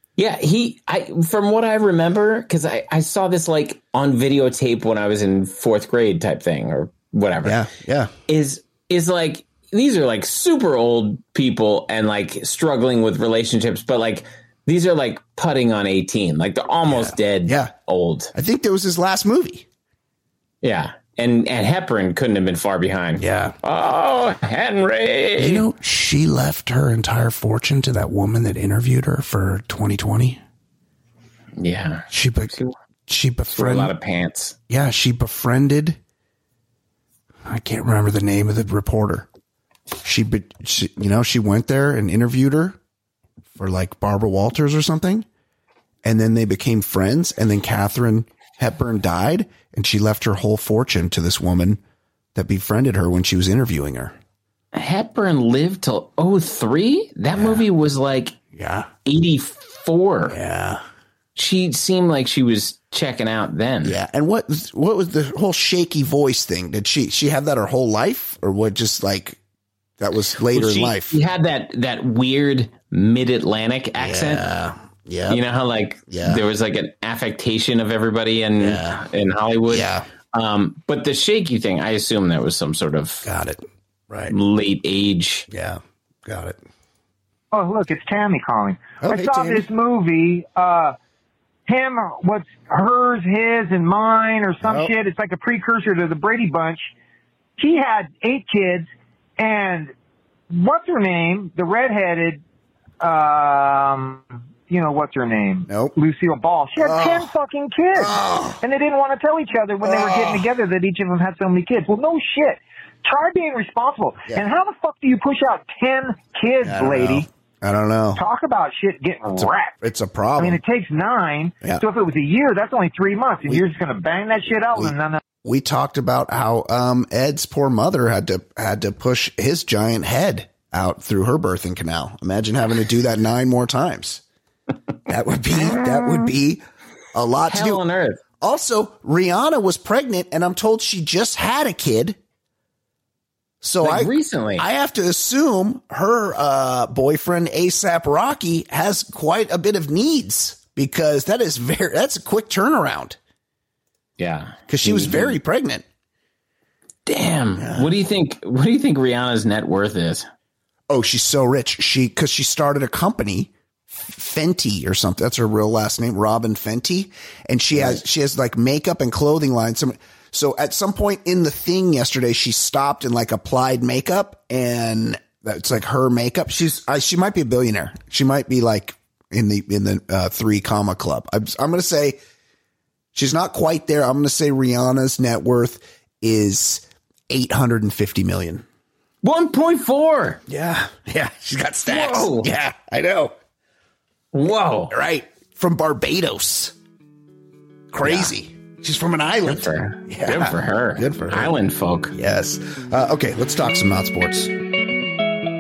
Yeah, he. I from what I remember, because I I saw this like on videotape when I was in fourth grade type thing or whatever. Yeah. Yeah. is is like these are like super old people and like struggling with relationships, but like these are like putting on eighteen, like they're almost dead, Yeah. old, I think that was his last movie. yeah. And and Hepburn couldn't have been far behind. Yeah. Oh, Henry, You know, she left her entire fortune to that woman that interviewed her for 2020. yeah, She be- she for a befriended. lot of pants. yeah, she befriended. I can't remember the name of the reporter. She, be- she, you know, she went there and interviewed her for like Barbara Walters or something, and then they became friends. And then Catherine Hepburn died, and she left her whole fortune to this woman that befriended her when she was interviewing her. Hepburn lived till 03? That movie was like Yeah, eighty four. yeah. She seemed like she was checking out then. Yeah, and what what was the whole shaky voice thing? Did she she have that her whole life, or what? Just like that was later She- in life. She had that that weird mid Atlantic accent. Yeah, You know how like Yeah. there was like an affectation of everybody in Yeah. in Hollywood. yeah, Um, but the shaky thing, I assume that was some sort of got it. Right. late age. Yeah, got it. oh look, it's Tammy calling. Oh, I hey, saw Tammy. this movie. Uh, him, what's hers, his, and mine, or some Nope. shit. It's like a precursor to the Brady Bunch. He had eight kids, and what's her name? The redheaded um, you know, what's her name? Nope. Lucille Ball. She had Oh. 10 fucking kids. And they didn't want to tell each other when they were getting together that each of them had so many kids. Well, no shit. Try being responsible. And how the fuck do you push out 10 kids, I don't lady? know. I don't know. Talk about shit getting It's a, wrecked. it's I a mean, problem. it takes nine. Yeah. So if it was a year, that's only three months. And you're just going to bang that shit out. and then, we talked about how um, Ed's poor mother had to had to push his giant head out through her birthing canal. Imagine having to do that nine more times. That would be that would be a lot to do Hell on earth. Also, Rihanna was pregnant, and I'm told she just had a kid. So Like Oh, I recently. I have to assume her uh, boyfriend ASAP Rocky has quite a bit of needs because that is very that's a quick turnaround yeah. because she Mm-hmm. was very pregnant. Damn. What do you think? What do you think Rihanna's net worth is? Oh, she's so rich. She because she started a company, Fenty or something. That's her real last name, Robin Fenty, and she has she has like makeup and clothing line. Some so at some point in the thing yesterday, she stopped and like applied makeup, and that's like her makeup. She's I, she might be a billionaire. She might be like in the in the uh, three comma club. I'm I'm gonna say she's not quite there. I'm gonna say Rihanna's net worth is eight hundred and fifty million. One point four. Yeah. Yeah. She's got stacks. Whoa. Yeah. I know. Whoa. Right. From Barbados. Crazy. She's from an Good island. for her. Yeah. Good for her. Good for her. Island folk. Yes. Uh, okay. Let's talk some not sports.